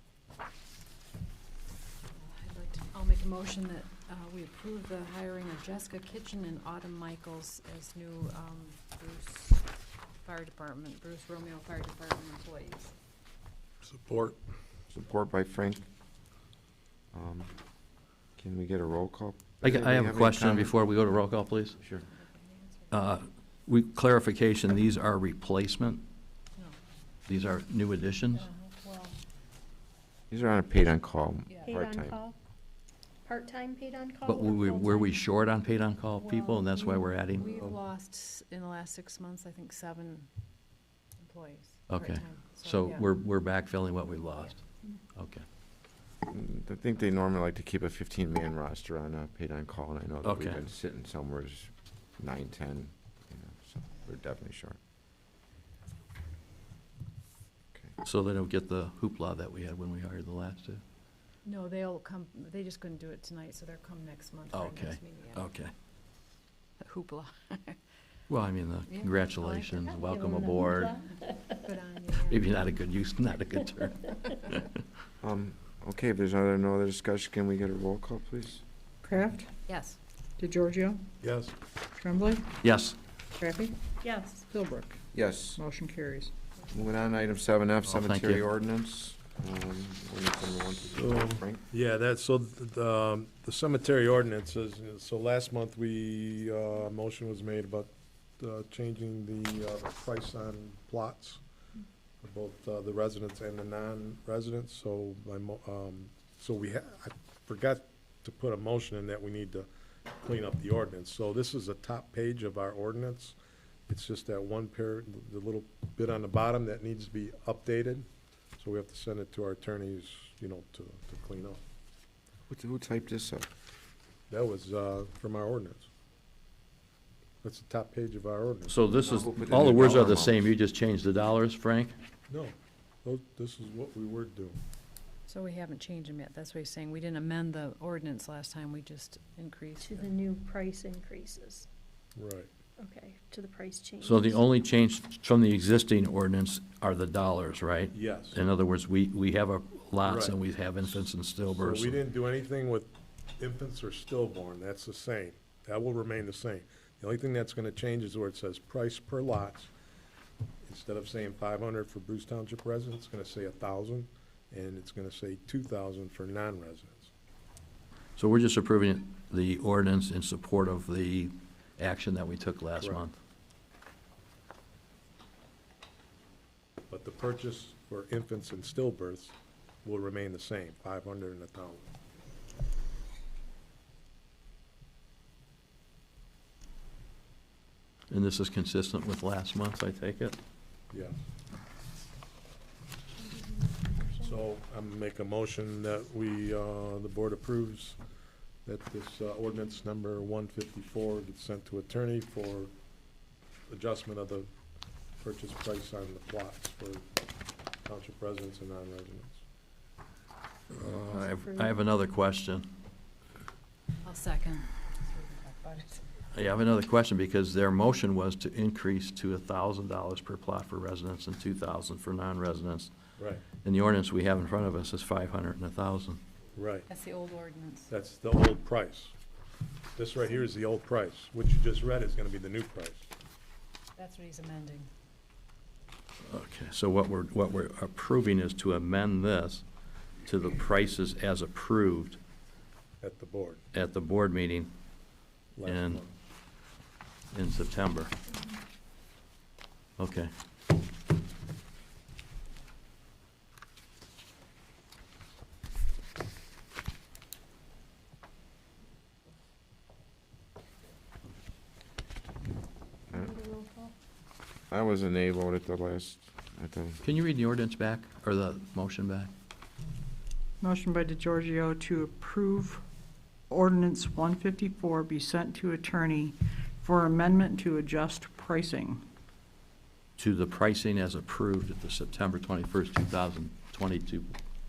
I'd like to, I'll make a motion that, uh, we approve the hiring of Jessica Kitchen and Autumn Michaels as new, um, Bruce Fire Department, Bruce Romeo Fire Department employees. Support. Support by Frank. Um, Can we get a roll call? I, Does I have anybody a any question comment? before we go to roll call, please. Sure. Uh, We, clarification, these are replacement? No. These are new additions? Uh, Well, These are on a paid-on-call, Yeah. Paid on part-time. call? Part-time paid on call? But or we, were we full-time? short on paid-on-call people, and that's why we're adding? We've lost, s- in the last six months, I think, seven employees. Okay. part-time. So yeah. we're, we're backfilling what we lost? Okay, Mm, I think they normally like to keep a fifteen-man roster on a paid-on-call, and I know that we've Okay. been sitting somewheres nine, ten, you know, so we're definitely short. Okay. so they don't get the hoopla that we had when we hired the last two? No, they'll come, they just couldn't do it tonight, so they'll come next month for our Okay. Oh. next meeting. yeah. Okay. Hoopla. Well, I mean, the Yeah. congratulations, Give welcome them the aboard. hoopla. Good on you, yeah. Maybe not a good use, not a good term. Um, Okay, if there's other, no other discussion, can we get a roll call, please? Kraft, Yes. DeGiorgio, Yes. Tremblay, Yes, Crappy, Yes, Philbrook. Yes. Motion carries. Moving on, item seven F, Oh, thank cemetery you. ordinance. Um, ordinance number one, So- Frank? Yeah, that's, so th- the, um, the cemetery ordinances, so last month we, uh, motion was made about, uh, changing the, uh, price on plots for both, uh, the residents and the non-residents, so my mo- um, so we ha- I forgot to put a motion in that we need to clean up the ordinance. So this is the top page of our ordinance. It's just that one pair, the little bit on the bottom that needs to be updated. So we have to send it to our attorneys, you know, to, to clean up. Who- Who typed this up? That was, uh, from our ordinance. That's the top page of our ordinance. so this No, is, we'll put in all the the words are dollar the same, amounts. you just changed the dollars, Frank? No, tho- this is what we were doing. So we haven't changed them yet, that's what he's saying, we didn't amend the ordinance last time, we just increased. to the the- new price increases, Right. okay, to the price changes. So the only change from the existing ordinance are the dollars, right? Yes. In other words, we, we have our lots and Right. we have infants and So we stillbirths. didn't do anything with infants or stillborn, that's the same. That will remain the same. The only thing that's gonna change is where it says price per lot. Instead of saying five hundred for Bruce Township residents, it's gonna say a thousand, and it's gonna say two thousand for non-residents. So we're just approving the ordinance in support of the action that we took last Correct. month. But the purchase for infants and stillbirths will remain the same, five hundred and a thousand. And this is consistent with last month, I take it? Yes. So I'm make a motion that we, uh, the board approves that this uh, ordinance number one fifty-four gets sent to attorney for adjustment of the purchase price on the plots for township residents and non-residents. Uh, I have- I have another question. I'll second. I have another question because their motion was to increase to thousand dollars per plot for residents and two thousand for non-residents. Right, And the ordinance we have in front of us is five hundred and a thousand. right. That's the old ordinance. That's the old price. This right here is the old price. What you just read is gonna be the new price. That's what he's amending. Okay, so what we're, what we're approving is to amend this to the prices as approved at the board at the board meeting last And- month. in September. Okay. Roll call. I was enabled at the last, at the, Can you read the ordinance back, or the motion back? Motion by DeGiorgio to approve ordinance 154 be sent to attorney for amendment to adjust pricing. To the pricing as approved at the September twenty-first, two thousand twenty-two